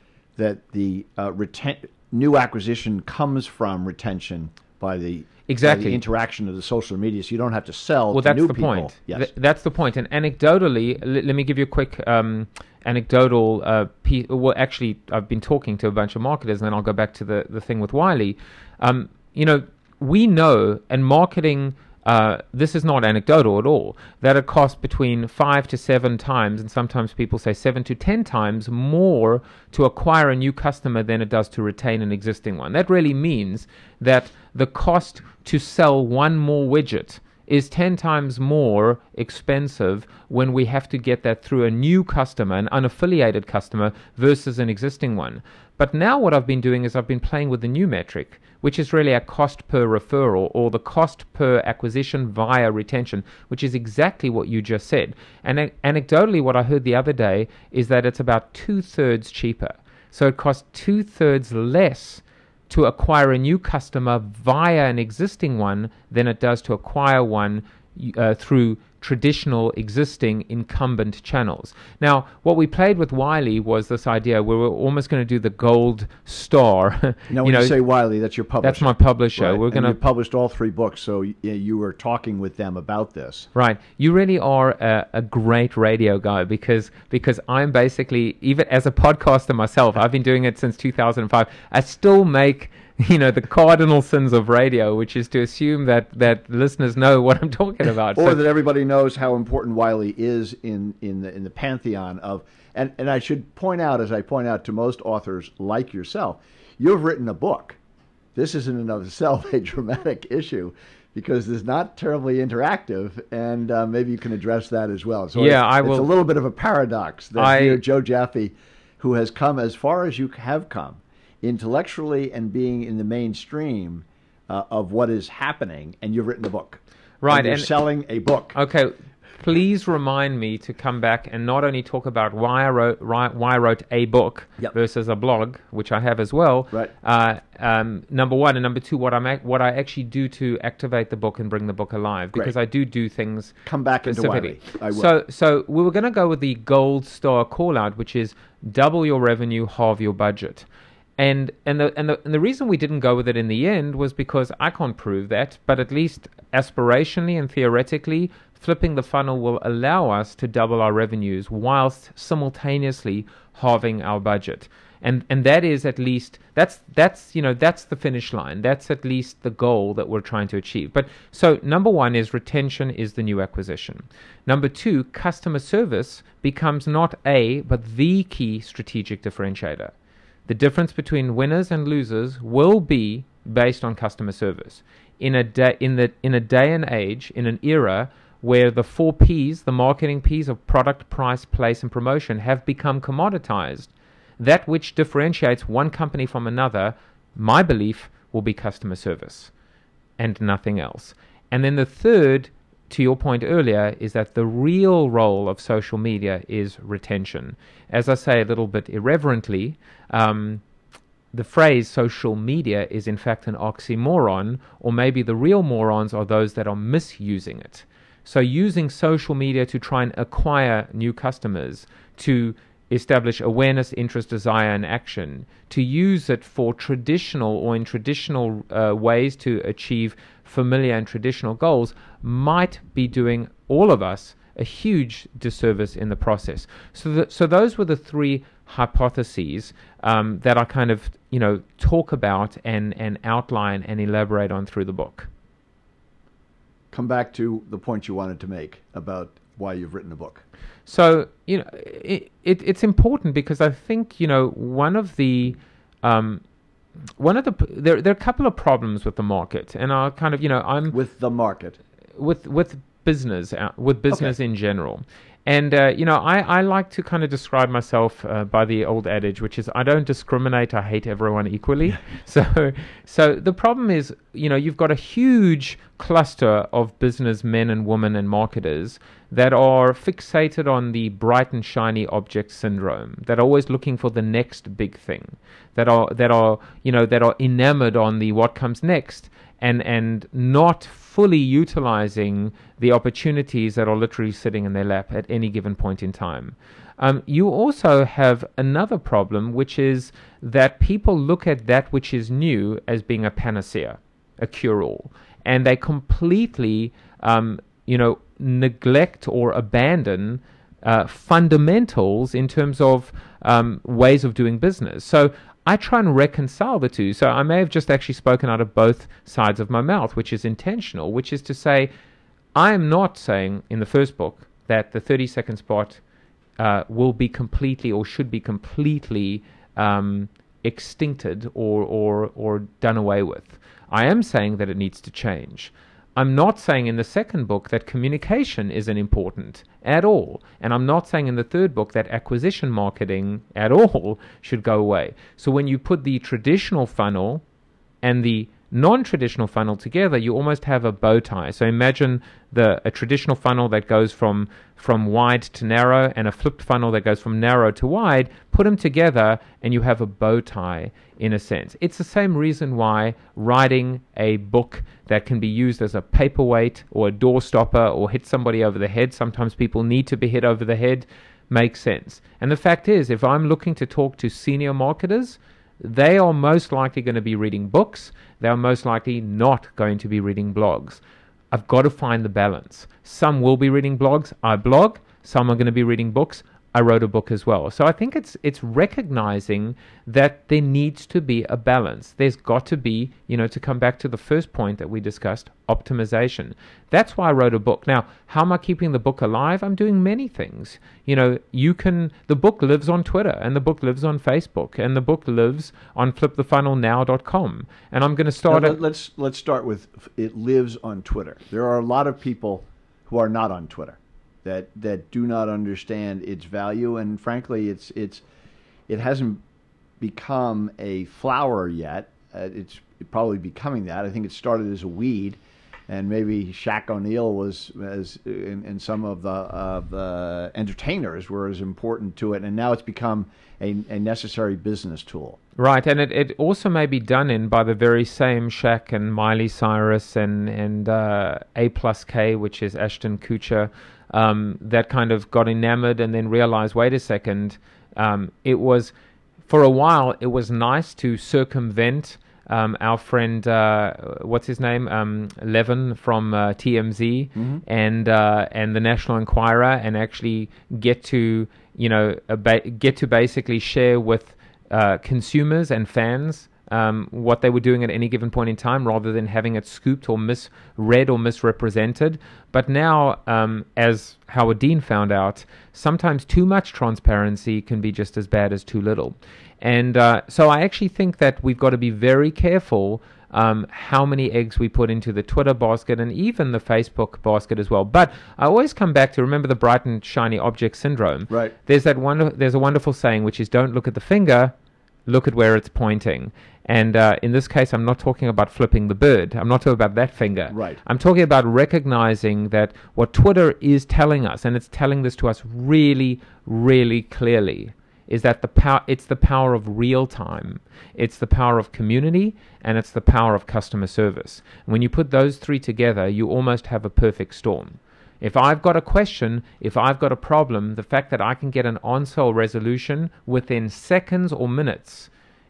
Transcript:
that the uh, reten- new acquisition comes from retention by the by Exactly. the interaction of the social media. So you don't have to sell well, to that's new the people. point. Yes. Th- that's the point. And anecdotally, l- let me give you a quick um, anecdotal uh, piece. Well, actually, I've been talking to a bunch of marketers, and then I'll go back to the, the thing with Wiley. Um, you know, we know, and marketing. Uh, this is not anecdotal at all. That it costs between five to seven times, and sometimes people say seven to ten times more to acquire a new customer than it does to retain an existing one. That really means that the cost to sell one more widget is 10 times more expensive when we have to get that through a new customer, an unaffiliated customer, versus an existing one. But now what I've been doing is I've been playing with the new metric, which is really a cost per referral or the cost per acquisition via retention, which is exactly what you just said. And anecdotally, what I heard the other day is that it's about two thirds cheaper. So it costs two thirds less to acquire a new customer via an existing one than it does to acquire one uh, through traditional existing incumbent channels. Now, what we played with Wiley was this idea where we're almost going to do the gold star. Now, you when know, you say Wiley, that's your publisher. that's my publisher. Right. We're going to published all three books, so you, you were talking with them about this. Right. You really are a, a great radio guy because because I'm basically even as a podcaster myself, I've been doing it since 2005. I still make you know the cardinal sins of radio, which is to assume that that listeners know what I'm talking about. or So- that everybody knows how important Wiley is in in the in the pantheon of and and I should point out as I point out to most authors like yourself, you've written a book. This is in and of itself a dramatic issue because it's not terribly interactive, and uh, maybe you can address that as well. So Yeah, it's, I It's a little bit of a paradox that I- Joe Jaffe, who has come as far as you have come, intellectually and being in the mainstream uh, of what is happening, and you've written a book. Right, and you're and- selling a book. Okay, please remind me to come back and not only talk about why I wrote, why why I wrote a book Yep. versus a blog, which I have as well. Right. Uh, um, number one and number two, what I what I actually do to activate the book and bring the book alive, because Great. I do do things Come back into. Wiley. I will. So so we were going to go with the gold star call out, which is double your revenue, halve your budget. And and the, and the and the reason we didn't go with it in the end was because I can't prove that, but at least aspirationally and theoretically, flipping the funnel will allow us to double our revenues whilst simultaneously halving our budget. And and that is at least that's that's you know that's the finish line. That's at least the goal that we're trying to achieve. But so number 1 is retention is the new acquisition. Number 2 customer service becomes not a but the key strategic differentiator the difference between winners and losers will be based on customer service in a day in the in a day and age in an era where the four P's, the marketing P's of product, price, place, and promotion, have become commoditized that which differentiates one company from another, my belief, will be customer service and nothing else. And then the third, to your point earlier, is that the real role of social media is retention. As I say a little bit irreverently, um, the phrase social media is in fact an oxymoron, or maybe the real morons are those that are misusing it. So, using social media to try and acquire new customers, to establish awareness, interest, desire, and action, to use it for traditional or in traditional uh, ways to achieve familiar and traditional goals might be doing all of us a huge disservice in the process. So, so those were the three hypotheses um, that I kind of you know talk about and and outline and elaborate on through the book. Come back to the point you wanted to make about why you've written a book. So you know, it, it, it's important because I think you know one of the um, one of the there there are a couple of problems with the market, and I kind of you know I'm with the market with with business uh, with business okay. in general. And uh, you know, I, I like to kind of describe myself uh, by the old adage, which is I don't discriminate. I hate everyone equally. so, so the problem is, you know, you've got a huge cluster of business men and women and marketers that are fixated on the bright and shiny object syndrome, that are always looking for the next big thing, that are that are you know that are enamored on the what comes next, and and not fully utilizing the opportunities that are literally sitting in their lap at any given point in time. Um, you also have another problem, which is that people look at that which is new as being a panacea, a cure-all, and they completely, um, you know, neglect or abandon uh, fundamentals in terms of um, ways of doing business. So I try and reconcile the two. So I may have just actually spoken out of both sides of my mouth, which is intentional, which is to say, I am not saying in the first book that the 30 second spot uh, will be completely or should be completely um, extincted or, or, or done away with. I am saying that it needs to change. I'm not saying in the second book that communication isn't important at all. And I'm not saying in the third book that acquisition marketing at all should go away. So when you put the traditional funnel and the non-traditional funnel together, you almost have a bow tie. So imagine the a traditional funnel that goes from from wide to narrow and a flipped funnel that goes from narrow to wide, put them together and you have a bow tie in a sense. It's the same reason why writing a book that can be used as a paperweight or a door stopper or hit somebody over the head, sometimes people need to be hit over the head, makes sense. And the fact is, if I'm looking to talk to senior marketers, they are most likely going to be reading books. They are most likely not going to be reading blogs. I've got to find the balance. Some will be reading blogs. I blog. Some are going to be reading books. I wrote a book as well. So I think it's it's recognizing that there needs to be a balance. There's got to be, you know, to come back to the first point that we discussed, optimization. That's why I wrote a book. Now, how am I keeping the book alive? I'm doing many things. You know, you can the book lives on Twitter and the book lives on Facebook and the book lives on flipthefunnelnow.com. And I'm going to start now, let's let's start with it lives on Twitter. There are a lot of people who are not on Twitter that that do not understand its value, and frankly, it's it's it hasn't become a flower yet. Uh, it's probably becoming that. I think it started as a weed, and maybe Shaq O'Neal was as and, some of the of the entertainers were as important to it, and now it's become a, a necessary business tool. Right, and it, it also may be done in by the very same Shaq and Miley Cyrus and and uh, A plus K, which is Ashton Kutcher um, that kind of got enamored and then realized, wait a second, um, it was for a while, it was nice to circumvent um, our friend, uh, what's his name, um, Levin from uh, TMZ, Mm-hmm. and uh, and the National Enquirer, and actually get to you know ba- get to basically share with uh, consumers and fans um, what they were doing at any given point in time, rather than having it scooped or misread or misrepresented. But now, um, as Howard Dean found out, sometimes too much transparency can be just as bad as too little. And uh, so I actually think that we've got to be very careful um, how many eggs we put into the Twitter basket and even the Facebook basket as well. But I always come back to remember the bright and shiny object syndrome. Right. There's that wonder- There's a wonderful saying which is don't look at the finger, look at where it's pointing. And uh, in this case, I'm not talking about flipping the bird. I'm not talking about that finger. Right. I'm talking about recognizing that what Twitter is telling us, and it's telling this to us really, really clearly, is that the power it's the power of real time it's the power of community and it's the power of customer service And when you put those three together you almost have a perfect storm if i've got a question if i've got a problem the fact that i can get an answer or resolution within seconds or minutes